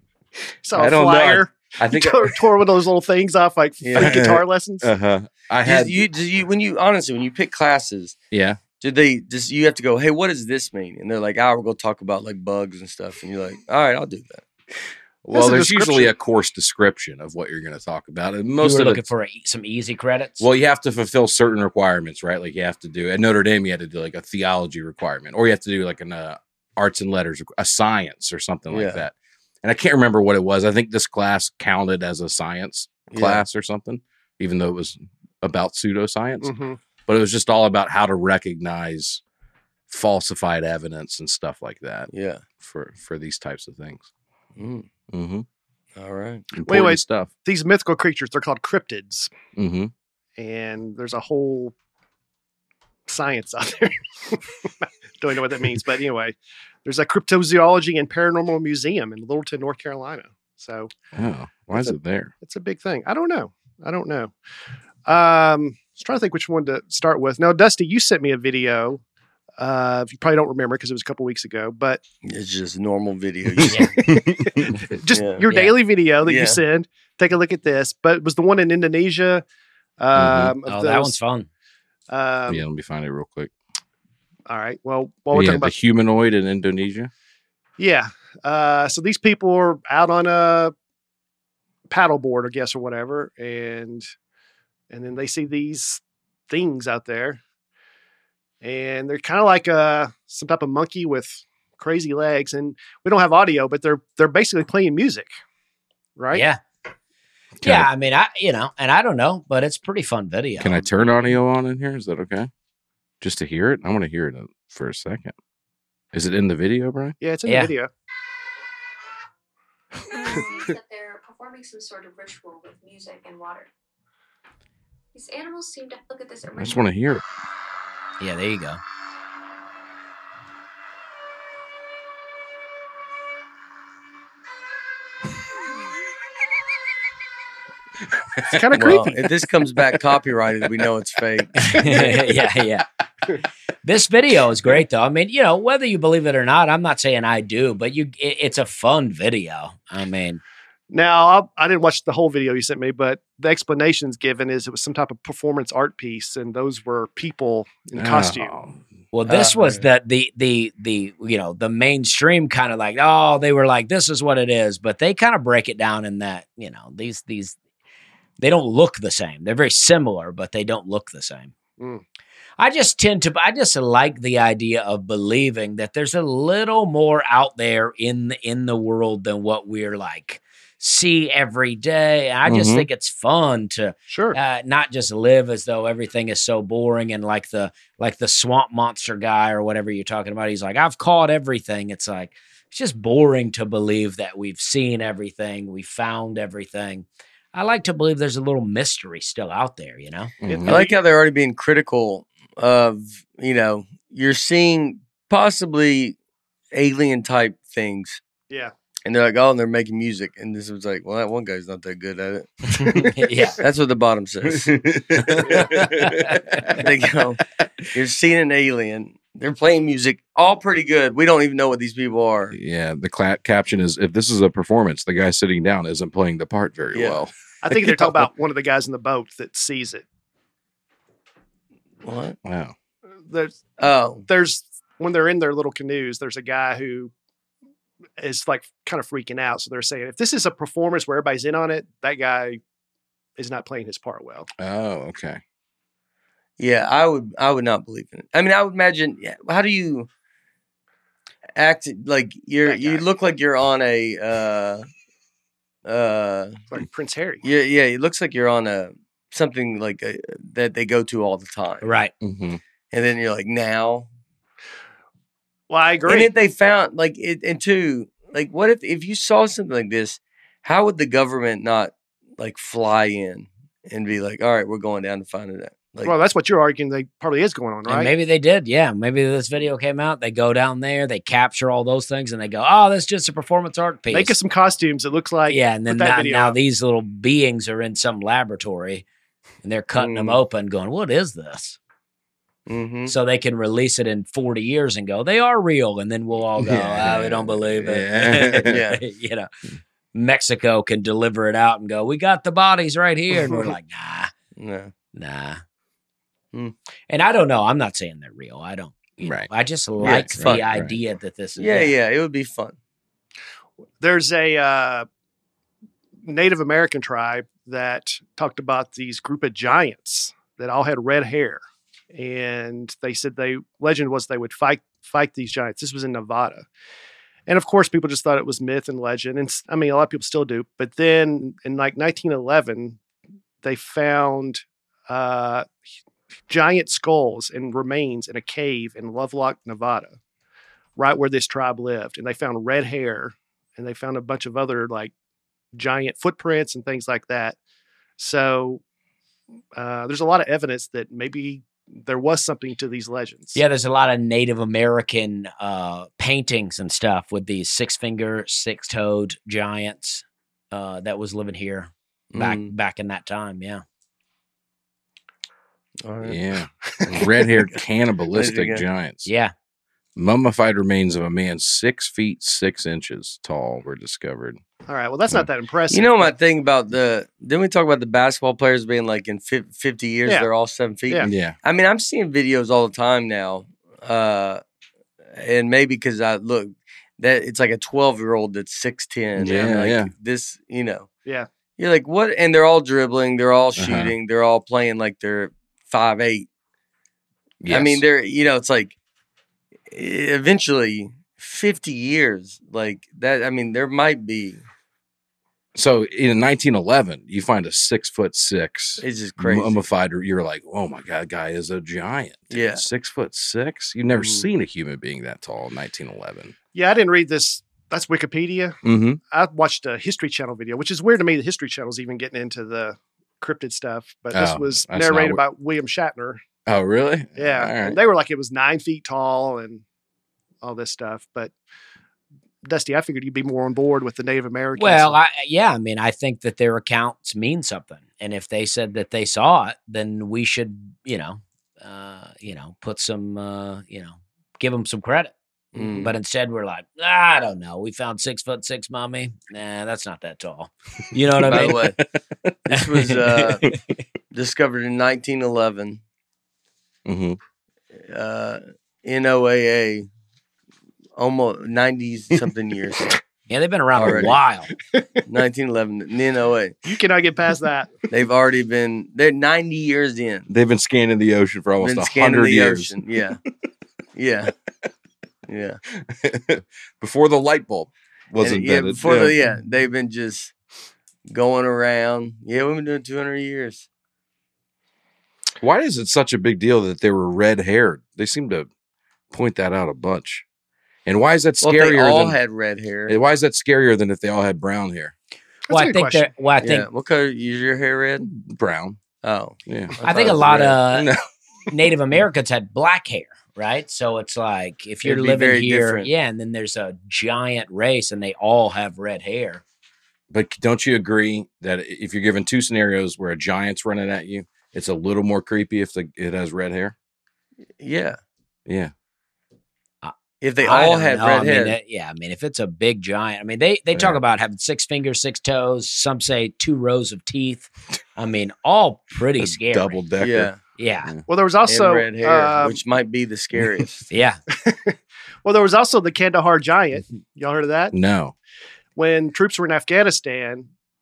So I a don't know. I flyer. I think. tore, tore one of those little things off, like Yeah. fake guitar lessons. Uh huh. I You, had. you, do you when you honestly when you pick classes, yeah. did they just you have to go? Hey, what does this mean? And they're like, "Ah, we're gonna talk about like bugs and stuff." And you're like, "All right, I'll do that." Well, a there's usually description. a course description of what you're going to talk about, and You most were of looking it. for a, some easy credits. Well, you have to fulfill certain requirements, right? Like you have to do at Notre Dame, you had to do like a theology requirement, or you have to do like an uh, arts and letters, requ- a science, or something Yeah. like that. And I can't remember what it was. I think this class counted as a science Yeah. class or something, even though it was about pseudoscience. Mm. Mhm. But it was just all about how to recognize falsified evidence and stuff like that Yeah. for for these types of things. Mm, Mm-hmm. all right. Important wait. stuff. These mythical creatures, they're called cryptids, Mm-hmm. and there's a whole science out there. Don't even know what that means, but anyway, there's a cryptozoology and paranormal museum in Littleton, North Carolina. So Oh, why It's is a- it there? it's a big thing. I don't know. I don't know. Um, I was trying to think which one to start with. Now, Dusty, you sent me a video. Uh, you probably don't remember because it was a couple weeks ago, but It's just normal video. Yeah. just Yeah. your Yeah. daily video that Yeah. you send. Take a look at this. But it was the one in Indonesia. Um, oh, of that one's those, fun. um, yeah, let me find it real quick. All right. Well, while we're yeah, talking the about, humanoid in Indonesia. yeah. Uh, so these people are out on a paddleboard, I guess, or whatever, and and then they see these things out there, and they're kind of like uh some type of monkey with crazy legs, and we don't have audio, but they're they're basically playing music, right? Yeah. Can yeah, I mean, I you know, and I don't know, but it's pretty fun video. Can I turn audio on in here? Is that okay? Just to hear it? I want to hear it for a second. Is it in the video, Brian? Yeah, it's in Yeah. the video. sees that they're performing some sort of ritual with music and water. These animals seem to look at this. I just want to hear it. Yeah, there you go. It's kind of Well, creepy. if this comes back copyrighted, we know it's fake. yeah, yeah. This video is great though. I mean, you know, whether you believe it or not, I'm not saying I do, but you, it, it's a fun video. I mean, Now, I, I didn't watch the whole video you sent me, but the explanations given is it was some type of performance art piece, and those were people in costume. Well, this Uh, was the the the the you know the mainstream kind of like oh they were like this is what it is, but they kind of break it down in that you know these these they don't look the same. They're very similar, but they don't look the same. Mm. I just tend to I just like the idea of believing that there's a little more out there in the, in the world than what we're like see every day. And I just Mhm. think it's fun to Sure. uh, not just live as though everything is so boring and like the like the swamp monster guy or whatever you're talking about. He's like, I've caught everything. It's like it's just boring to believe that we've seen everything, we found everything. I like to believe there's a little mystery still out there, you Oh. know. I like how they're already being critical of, you know, you're seeing possibly alien type things. Yeah. And they're like, oh, and they're making music. And this was like, well, that one guy's not that good at it. yeah, That's what the bottom says. they go, you're seeing an alien. They're playing music, all pretty good. We don't even know what these people are. yeah, the cla- caption is if this is a performance, the guy sitting down isn't playing the part very Yeah. well. I think they're talking about one of the guys in the boat that sees it. What? Wow. There's, Oh, there's when they're in their little canoes, there's a guy who is like kind of freaking out. So they're saying if this is a performance where everybody's in on it, that guy is not playing his part well. Oh, okay. yeah. I would, I would not believe in it. I mean, I would imagine. yeah, How do you act like you're? That You guy. look like you're on a. uh uh It's like Prince Harry. Yeah, yeah. It looks like you're on a something like a, that they go to all the time, right. hmm and then you're like now. Well, I agree. And if they found like it, and two, like what if if you saw something like this, how would the government not like fly in and be like, all right, we're going down to find it out. Like, well, that's what you're arguing. They probably is going on, And right? maybe they did. Yeah, maybe this video came out. They go down there, they capture all those things, and they go, "Oh, that's just a performance art piece." Make us some costumes. It looks like yeah, and then that now, video now up. these little beings are in some laboratory and they're cutting them Mm. open, going, What is this? hmm So they can release it in 40 years and go, They are real. And then we'll all go, Yeah. Ah, we don't believe it. Yeah. you know, Mexico can deliver it out and go, We got the bodies right here. And we're like, Nah, no. nah. Mm. And I don't know. I'm not saying they're real. I don't. you know, Right. I just like it's the fun, right. idea that this is. Yeah, yeah, it would be fun. there's a uh, Native American tribe that talked about these group of giants that all had red hair, and they said they legend was they would fight fight these giants. This was in Nevada, and of course, people just thought it was myth and legend. And s- I mean, a lot of people still do. But then in like 1911, they found uh, giant skulls and remains in a cave in Lovelock, Nevada, right where this tribe lived, and they found red hair and they found a bunch of other like giant footprints and things like that. So uh, there's a lot of evidence that maybe there was something to these legends. Yeah, there's a lot of Native American uh, paintings and stuff with these six finger, six toed giants uh, that was living here back Mm, back in that time. Yeah, all right. Yeah. Red haired Laser cannibalistic gun. giants. yeah, Mummified remains of a man six feet six inches tall were discovered. All right. Well, that's not that impressive. You know my thing about the didn't we talk about the basketball players being like in fif- fifty years Yeah. they're all seven feet? Yeah. Yeah. I mean, I'm seeing videos all the time now, uh, and maybe because I look that it's like a 12 year old that's six ten. Yeah, like, yeah. This, you know. Yeah. You're like what? And they're all dribbling. They're all Uh-huh. shooting. They're all playing like they're five eight. I mean, Yes. they're you know, it's like e- eventually 50 years like that. I mean, there might be So in 1911, you find a six foot six It's just crazy. mummified. You're like, oh my god, guy is a giant. dude. Yeah. six foot six. You've never Mhm. seen a human being that tall in 1911. Yeah, I didn't read this. That's Wikipedia. Mm-hmm. I watched a History Channel video, which is weird to me. The History Channel's even getting into the cryptid stuff, but this Oh, was that's not narrated what- by William Shatner. Oh really? Yeah, All and right. they were like it was nine feet tall and all this stuff. But Dusty, I figured you'd be more on board with the Native Americans. Well, I, yeah, I mean, I think that their accounts mean something, and if they said that they saw it, then we should, you know, uh, you know, put some, uh, you know, give them some credit. Mm. But instead, we're like, "Ah, I don't know. We found six foot six, mommy. Nah, that's not that tall. You know what By the I mean? way, this was uh, discovered in 1911. Mhm. Uh, NOAA, almost 90 something years. yeah, they've been around Already. a while. 1911, NOAA. you cannot get past that. They've already been, they're 90 years in. They've been scanning the ocean for almost been a scanning hundred the years ocean. Yeah. Yeah. Yeah. before the light bulb was And, yeah, invented. before The, yeah, they've been just going around. Yeah, we've been doing 200 years. Why is it such a big deal that they were red haired? They seem to point that out a bunch. And why is that Well, if scarier they all than had red hair. and why is that scarier than if they all had brown hair? Well, That's a I good think question. that. Well, I yeah. think what color is your hair red? Brown. Oh. Yeah. I thought think it a was lot red. of No. Native Americans had black hair, right? So it's like if you're It'd be living very here, different. yeah, and then there's a giant race and they all have red hair. But don't you agree that if you're given two scenarios where a giant's running at you, it's a little more creepy if the, it has red hair? Yeah. Yeah. If they I all don't had know. red I mean, hair. that- yeah, I mean, if it's a big giant, I mean, they they talk Yeah. about having six fingers, six toes. Some say two rows of teeth. I mean, all pretty scary. Double decker. yeah. Yeah, Well, there was and also red hair, um, which might be the scariest. yeah. well, there was also the Kandahar Giant. Y'all heard of that? No. when troops were in Afghanistan,